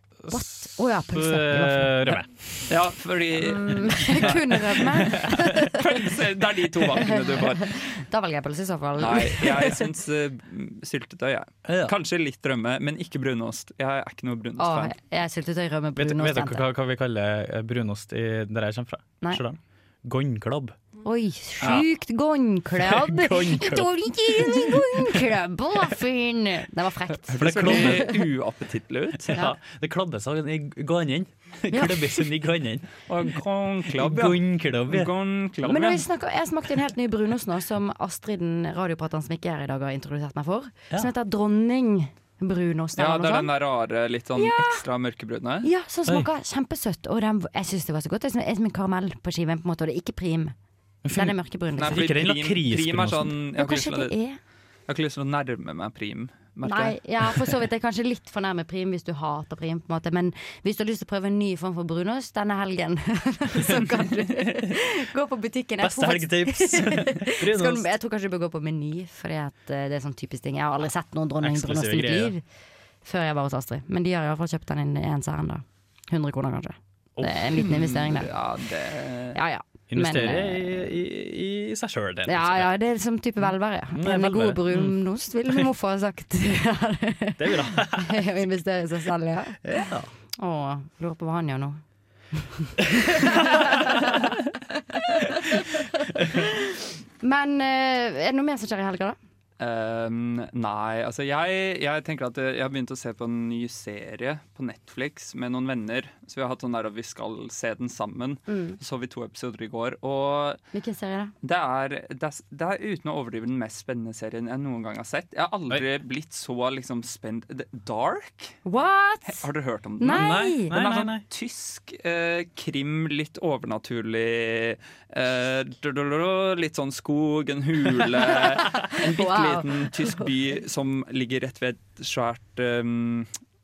What? Å ja, pølse. i Eh, vafler. rømme? Ja, fordi Mm, kun rømme? Pølse, Det er de to valgene du får. Da velger jeg pølse i så fall. Nei, jeg syns eh, syltetøy, jeg. Kanskje litt rømme, men ikke brunost. Jeg er ikke noe Åh, brunostfan. jeg er syltetøy, rømme, Vet, vet brunost, dere jente. hva, hva vi kaller eh, brunost i der jeg kommer fra? Nei. Stjørdal? Gonnklubb. Oi, sjukt gångklubb! Gångklubb. Jeg tåler ikke en gångklubb på vaffelen! Det var frekt. For det ser veldig uappetittlig ut. Ja, det klabber seg i gannen. Ja. Klabber seg i gannen. Gonnklubb, ja. Gonnklubb, ja. Gonnklubb, Men ja. jeg, snakker, jeg smakte en helt ny brunost nå, som Astrid, den radioprateren som ikke er her i dag, har introdusert meg for. Ja. Som heter dronningbrunost. Ja, eller det noe er sånt. den der rare, litt sånn Ja. ekstra mørkebrune. Ja, sånn som smaker kjempesøtt. Og den, jeg syns det var så godt. Det er som- er som en karamell på skiven, på en måte, og det er ikke prim. Den er mørkebrun. Nei, Liksom. fordi Ikke den prim, prim er sånn lakrisbrunosten. jeg har, ikke Men lyst til kanskje å- det er? jeg har ikke lyst til å nærme meg prim. Nei, merker jeg. ja, for så vidt. Det er kanskje litt for nærme prim hvis du hater prim, på en måte. Men hvis du har lyst til å prøve en ny form for brunost denne helgen, så kan du gå på butikken. Jeg Beste tror faktisk- helgetips! Skal, du- Brunost. jeg tror kanskje du bør gå på Meny, for det er sånn typisk ting. Jeg har aldri sett noen dronningbrunost i Eksklusive mitt greier. liv før jeg var hos Astrid. Men de har iallfall kjøpt den inn i en særen, da. 100 kroner, kanskje. Det er en liten investering, det. Ja, det Ja, ja. Investere Men, eh, i, i, i seg sjøl, det. Ja, ja, det er liksom. som type velvære. Mm, En velvære. god brunost, ville min morfar ha sagt. Det vil jeg. Å investere i seg selv, ja. Ja. Å, lurer på hva han gjør nå. Men eh, er det noe mer som skjer i helga, da? Um, nei, altså jeg, jeg tenker at eh, jeg har begynt å se på en ny serie på Netflix med noen venner. Så vi har hatt sånn der at vi skal se den sammen. Mm. Så vi to episoder i går. Og Hvilken serie er det? det er, det, er, det er uten å overdrive den mest spennende serien jeg noen gang har sett. Jeg har aldri blitt så liksom spent Det- Dark? What? Har dere hørt om den? Nei! Nei, nei, den er nei, sånn tysk eh, krim, litt overnaturlig. Eh, dododoro, litt sånn skog, en hule. En bitte Wow. liten tysk by som ligger rett ved et svært um,